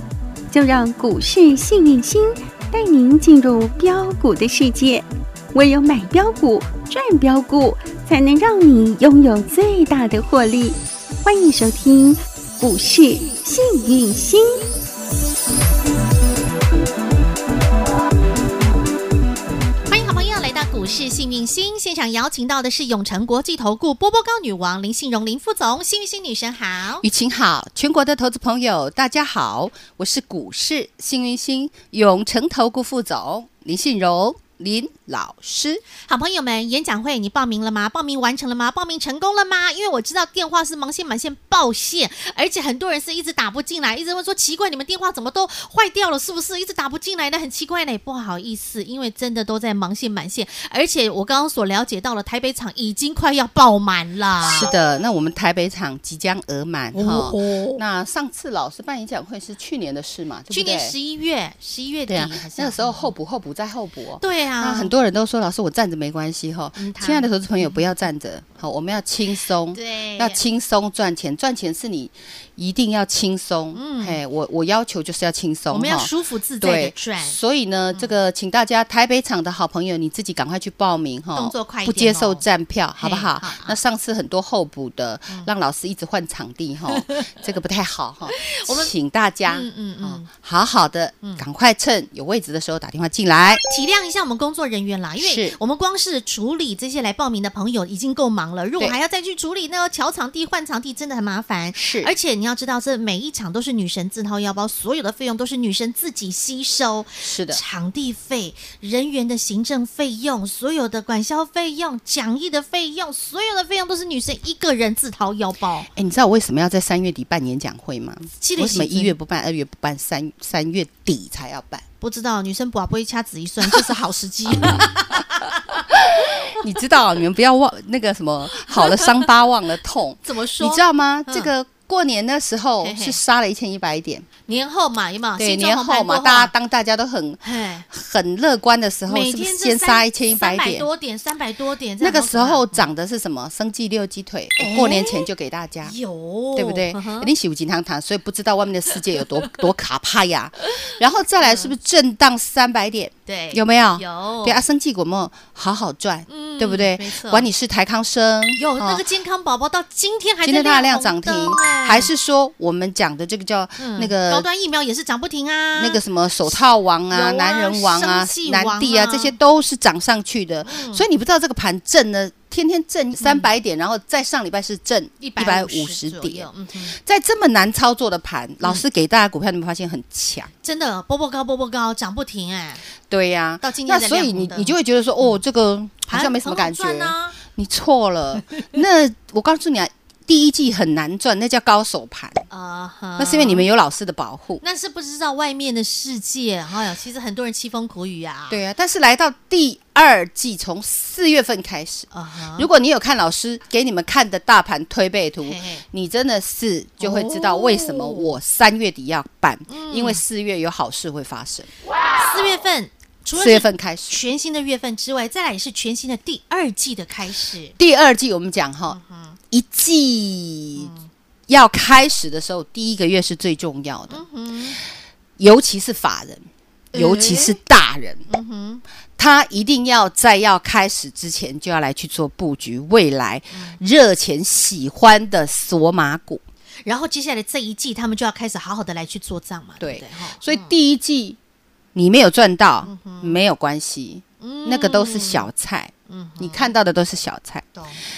就让股市幸运星带您进入标股的世界，唯有买标股、赚标股，才能让你拥有最大的获利。欢迎收听股市幸运星。欢迎好朋友来到股市幸运星现场，邀请到的是永诚国际投顾波波高女王林信荣林副总，幸运星女神好。雨晴好，全国的投资朋友大家好，我是股市幸运星永诚投顾副总林信荣林老师。好朋友们，演讲会你报名了吗？报名完成了吗？报名成功了吗？因为我知道电话是忙线满线爆线，而且很多人是一直打不进来，一直问说奇怪，你们电话怎么都坏掉了，是不是？一直打不进来的，很奇怪呢。不好意思，因为真的都在忙线满线，而且我刚刚所了解到了，台北场已经快要爆满了。是的，那我们台北场即将额满哈、哦，那上次老师办演讲会是去年的事嘛？对不去对年十一月，十一月底对啊好，像那个时候候补候补再候补、哦。对啊，那很多人都说老师我站着没关系哈、嗯他亲爱的投资朋友不要站着，好，我们要轻松。对要轻松赚钱，赚钱是你一定要轻松。嗯嘿，我我要求就是要轻松，我们要哈舒服自在的嗯对赚，所以呢，这个请大家台北场的好朋友，你自己赶快去报名哈，动作快一点哦不接受站票，好不好好？那上次很多候补的，让老师一直换场地 哈，这个不太好哈。我们请大家嗯嗯嗯哦好好的，赶快趁有位置的时候打电话进来。体谅一下我们工作人员啦，因为是我们光是处理这些来报名的朋友已经够忙了，如果对还要再去处理那个调场地、换场地，真的很麻烦。是而且你要知道，这每一场都是女神自掏腰包，所有的费用都是女神自己吸收。是的，场地费、人员的行政费用、所有的管销费用、讲义的费用，所有的费用都是女神一个人自掏腰包。哎，你知道我为什么要在三月底办演讲会吗？这个为什么时间一月不办，二月不办，三三月底才要办？不知道女生不不会掐指一算，这是好时 机。嗯你知道，啊你们不要忘那个什么，好了伤疤忘了痛。 怎么说？你知道吗？嗯这个过年的时候嘿嘿啊是杀了一千一百点，年后嘛，有没有？对，新装年红盘后嘛，过大家当大家都很嘿很乐观的时候，每是不天是先杀一千一百三百点？多点，三百多点，这那样个时候好可怕涨的是什么？生计六鸡腿，哎我过年前就给大家。有，啊对不对嗯哼？一定洗五金汤汤，所以不知道外面的世界有 多多可怕呀。然后再来是不是震荡三百点？对，有没有？嗯有对啊，生计股们好好赚，嗯对不对没？错管你是台康生，有哦那个健康宝宝到今天还在今天它的量红涨停灯哎，还是说我们讲的这个叫嗯那个高端疫苗也是涨不停啊，那个什么手套王有啊啊、男人王啊生气、王男啊嗯帝啊，这些都是涨上去的。所以你不知道这个盘震呢，天天震三百点，然后再上礼拜是震一百五十150左点右，，嗯哼，在这么难操作的盘，老师给大家股票，你们发现很强。真的波波高波波高涨不停哎，对呀、到今天那才所以亮红你灯嗯你就会觉得说，哦，这个好盘像没什么感觉。很好赚啊你 错了，那我告诉你啊，第一季很难赚，那叫高手盘，啊哈，那是因为你们有老师的保护。那是不知道外面的世界，哎呀，其实很多人凄风苦雨啊，对啊，但是来到第二季，从四月份开始，啊哈，如果你有看老师给你们看的大盘推背图嘿嘿，你真的是就会知道为什么我三月底要办，因为四月有好事会发生。四月份除了四月份开始，全新的月份之外，再来也是全新的第二季的开始。第二季我们讲哈，一季要开始的时候，第一个月是最重要的，尤其是法人，诶尤其是大人，他一定要在要开始之前就要来去做布局未来热钱喜欢的索马股。然后接下来这一季，他们就要开始好好的来去做账嘛，对对不对？哈，所以第一季你没有赚到，没有关系，那个都是小菜，你看到的都是小菜。懂。